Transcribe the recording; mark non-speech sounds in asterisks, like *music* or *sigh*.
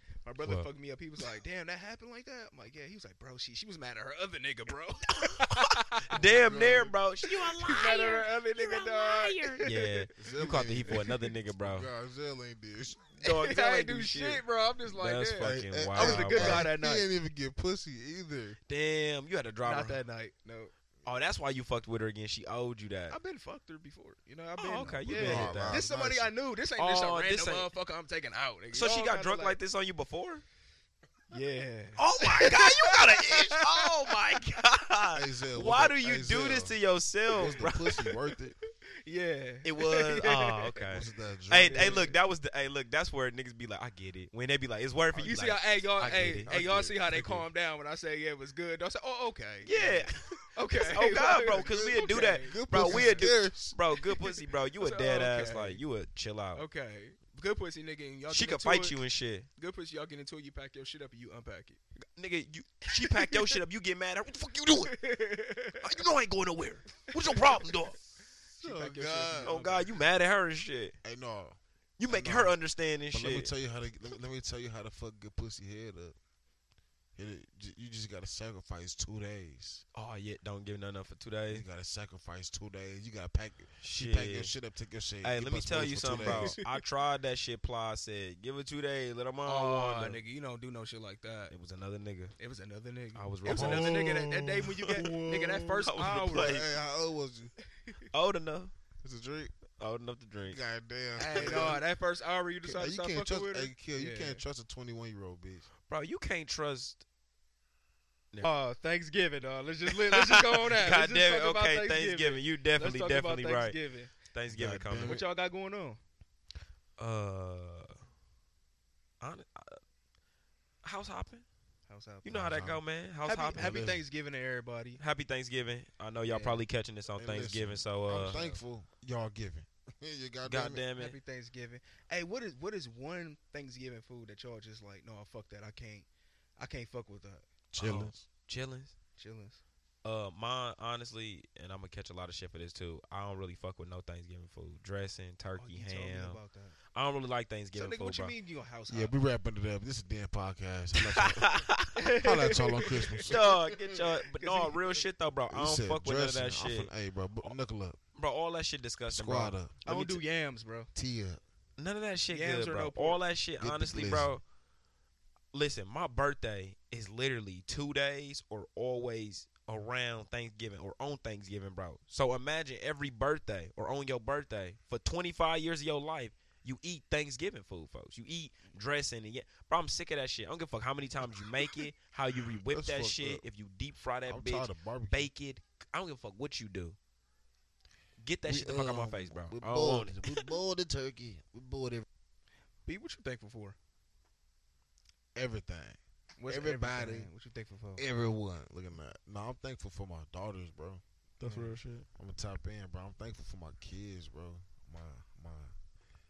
My brother What? fucked me up. He was like, "Damn, that happened like that." I'm like, "Yeah." He was like, "Bro, she she was mad at her other nigga, *laughs* bro." *laughs* Damn near, bro. She- She- you a She was mad at her liar. other You're nigga, a dog. liar. *laughs* Yeah, Zell you caught the ain't- *laughs* heat for another nigga, bro. God, Zell ain't did shit. Dog, Zell I ain't ain't do shit, bro. I'm just like, That's "Damn." fucking Hey, hey, wild. I was the good bro. guy that He night. ain't even get pussy either. Damn, you had to drive Not her. that night. No, Oh, that's why you fucked with her again. She owed you that. I've been fucked her before. You know, I've Oh, been. okay, you yeah. been hit that. This somebody I knew. This ain't just a Oh, random this ain't- motherfucker I'm taking out. nigga. So she Y'all got kinda drunk like this on you before? Yeah. Oh my God, you got an itch. Oh *laughs* my God. Hey, Zell, was Uh, Why the- do you hey, do this Zell, to Was yourself, the *laughs* bro? pussy worth it? Yeah. It was. *laughs* Oh, *laughs* okay. Was it that drunk? Hey, Yeah. hey, look, that was the. Hey, look, that's where niggas be like, I get it. When they be like, it's worth it. Oh, You see like, how hey y'all I get hey it. I hey y'all get see it. how I they get calm down when I say yeah it was good. They'll say oh okay yeah. okay Oh God, bro, because *laughs* we'll do that, Okay. Good bro. pussy We'll do, scarce. bro. Good pussy, bro. You I a *laughs* said, dead oh, ass. okay. Like you a chill out. Okay, good pussy nigga. And y'all She get could into fight it. you and shit, Good pussy y'all get into it. You pack your shit up and you unpack it. nigga. You she packed your shit up. You get mad at her. What the fuck you doing? you *laughs* You know I ain't going nowhere. What's your problem, dog? Oh, pack your shit up God. and you Oh God, you mad at her and shit. Hey, no. You making know. her understand and But let me shit. tell you how to let me, let me tell you how to fuck good pussy head up. Hit it, j- you just gotta sacrifice two days. Oh yeah, don't give nothing up for two You days. gotta sacrifice two days. You gotta pack Shit. pack your shit up, take your shit. Hey, get let me bust tell moves you for two something, bro. days. I tried that shit. Ply said, "Give it two days. Let her mom Oh, on." nigga, you don't do no shit like that. It was another nigga. It was another nigga. I was It was wrong. another nigga that, that day when you got *laughs* *laughs* nigga that first I was hour. replaced. Hey, how old was you? Old enough. It's a drink. Old enough to drink. God damn. *laughs* *laughs* Hey, no, that first hour you Hey, decided to you stop can't fucking trust. with her. Hey, kill. You Yeah. can't trust a twenty-one year old bitch. Bro, you can't trust. Oh, Thanksgiving, dog. Let's just let, let's just go *laughs* on that. God let's just damn it. talk about Okay, Thanksgiving. Thanksgiving. You Let's definitely, talk definitely about right. Thanksgiving. Thanksgiving God damn coming. it. What y'all got going on? Uh, hon- uh, house hopping. How's You know how that House go, man. House Happy, hopping. happy Listen. Thanksgiving to everybody. Happy Thanksgiving. I know y'all Yeah. probably catching this on Hey, Thanksgiving, listen, so uh, I'm thankful y'all *laughs* giving. you goddamn. God damn it. Happy Thanksgiving. Hey, what is what is one Thanksgiving food that y'all just like? No, fuck that. I can't. I can't fuck with that. Oh, Chillin'. Chillings. Chillings. Uh, mine honestly, and I'm gonna catch a lot of shit for this too. I don't really fuck with no Thanksgiving food, dressing, Oh, turkey, ham. I don't really like So Thanksgiving nigga, food, what you bro. mean you gonna house Yeah, hop? we wrapping it up. This is Dan podcast. *laughs* Holla at y'all- Holla at *laughs* y'all on Christmas. *laughs* Dog, get your but no real shit though, bro. I You don't said fuck with none of that dressing. I'm shit, finna- Hey, bro, bu- knuckle up, bro. All that shit disgusting, bro. squad up, I Let me don't do yams, bro. tee up. None of that shit Yams good, or bro. no pork. All that shit, Get the honestly, glizzy. bro. Listen, my birthday is literally two days or always around Thanksgiving or on Thanksgiving, bro. So imagine every birthday or on your birthday for 25 years of your life, you eat Thanksgiving food, folks. You eat dressing and yeah, bro. I'm sick of that shit. I don't give a fuck how many times you make *laughs* it, how you re-whip That's that fucked shit, up. if you deep fry that I'm bitch, tired of barbecue. bake it. I don't give a fuck what you do. Get that We, shit the fuck out my um, face, bro. We I don't want boiled, it. we boiled the turkey. We boiled every- B, what you thankful for? *laughs* everything. What's Everybody. everything? What you thankful for? Everyone. Look at that. No, I'm thankful for my daughters, bro. That's real shit. I'm a top end, bro. I'm thankful for my kids, bro. My my